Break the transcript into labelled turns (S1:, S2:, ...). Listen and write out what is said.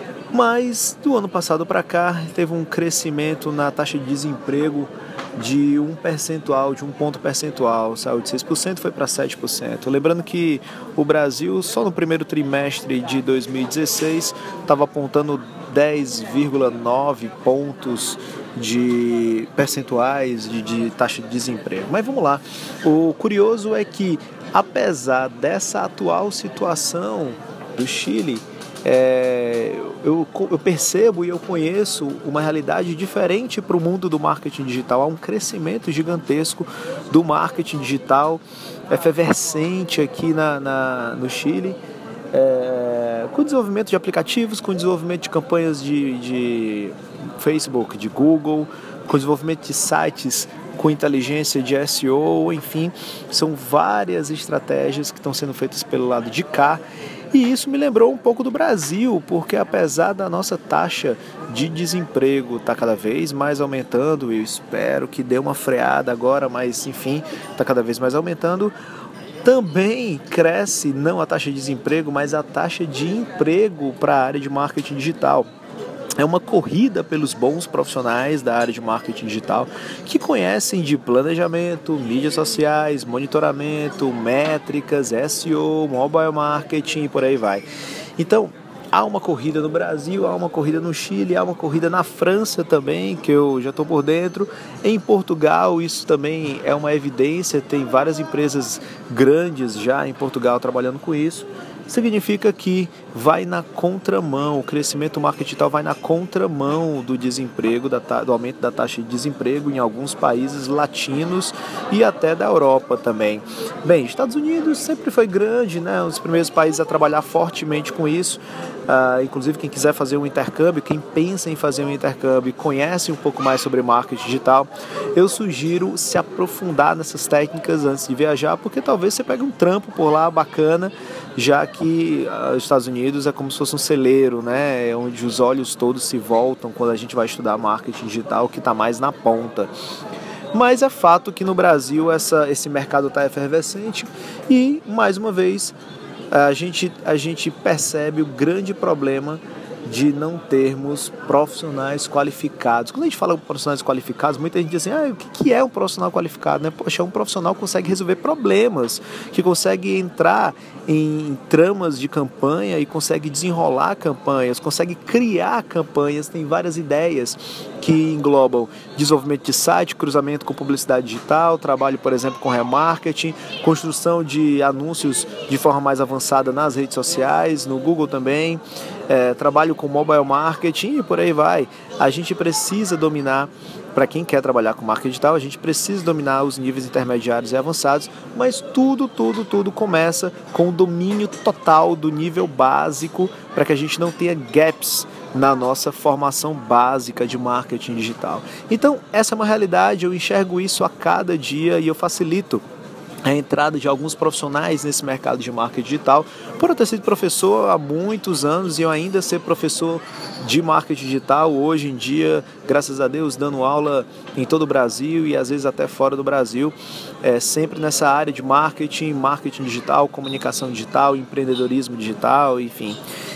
S1: Mas do ano passado para cá teve um crescimento na taxa de desemprego de um percentual, de um ponto percentual, saiu de 6% foi para 7%. Lembrando que o Brasil só no primeiro trimestre de 2016 estava apontando 10,9 pontos de percentuais de, de, taxa de desemprego. Mas vamos lá. O curioso é que, apesar dessa atual situação do Chile, é, eu, eu, percebo e eu conheço uma realidade diferente para o mundo do marketing digital. Há um crescimento gigantesco do marketing digital, efervescente aqui na, na no Chile é, com desenvolvimento de aplicativos, com desenvolvimento de campanhas de, de Facebook, de Google, com desenvolvimento de sites com inteligência de SEO, enfim, são várias estratégias que estão sendo feitas pelo lado de cá. E isso me lembrou um pouco do Brasil, porque apesar da nossa taxa de desemprego estar tá cada vez mais aumentando, eu espero que dê uma freada agora, mas enfim, está cada vez mais aumentando, também cresce não a taxa de desemprego, mas a taxa de emprego para a área de marketing digital. É uma corrida pelos bons profissionais da área de marketing digital que conhecem de planejamento, mídias sociais, monitoramento, métricas, SEO, mobile marketing e por aí vai. Então, Há uma corrida no Brasil, há uma corrida no Chile, há uma corrida na França também, que eu já estou por dentro. Em Portugal, isso também é uma evidência, tem várias empresas grandes já em Portugal trabalhando com isso significa que vai na contramão, o crescimento marketing vai na contramão do desemprego, do aumento da taxa de desemprego em alguns países latinos e até da Europa também. Bem, Estados Unidos sempre foi grande, né? Os primeiros países a trabalhar fortemente com isso. Uh, inclusive quem quiser fazer um intercâmbio, quem pensa em fazer um intercâmbio e conhece um pouco mais sobre marketing digital, eu sugiro se aprofundar nessas técnicas antes de viajar, porque talvez você pegue um trampo por lá bacana, já que uh, os Estados Unidos é como se fosse um celeiro, né? É onde os olhos todos se voltam quando a gente vai estudar marketing digital, que está mais na ponta. Mas é fato que no Brasil essa, esse mercado está efervescente e, mais uma vez, a gente, a gente percebe o grande problema de não termos profissionais qualificados. Quando a gente fala profissionais qualificados, muita gente diz assim, ah, o que é um profissional qualificado? Né? Poxa, é um profissional que consegue resolver problemas, que consegue entrar em tramas de campanha e consegue desenrolar campanhas, consegue criar campanhas, tem várias ideias que englobam desenvolvimento de site, cruzamento com publicidade digital, trabalho, por exemplo, com remarketing, construção de anúncios de forma mais avançada nas redes sociais, no Google também, é, trabalho com mobile marketing e por aí vai. A gente precisa dominar, para quem quer trabalhar com marketing digital, a gente precisa dominar os níveis intermediários e avançados, mas tudo, tudo, tudo começa com o domínio total do nível básico para que a gente não tenha gaps na nossa formação básica de marketing digital. Então, essa é uma realidade, eu enxergo isso a cada dia e eu facilito a entrada de alguns profissionais nesse mercado de marketing digital, por eu ter sido professor há muitos anos e eu ainda ser professor de marketing digital hoje em dia, graças a Deus, dando aula em todo o Brasil e às vezes até fora do Brasil, é, sempre nessa área de marketing, marketing digital, comunicação digital, empreendedorismo digital, enfim.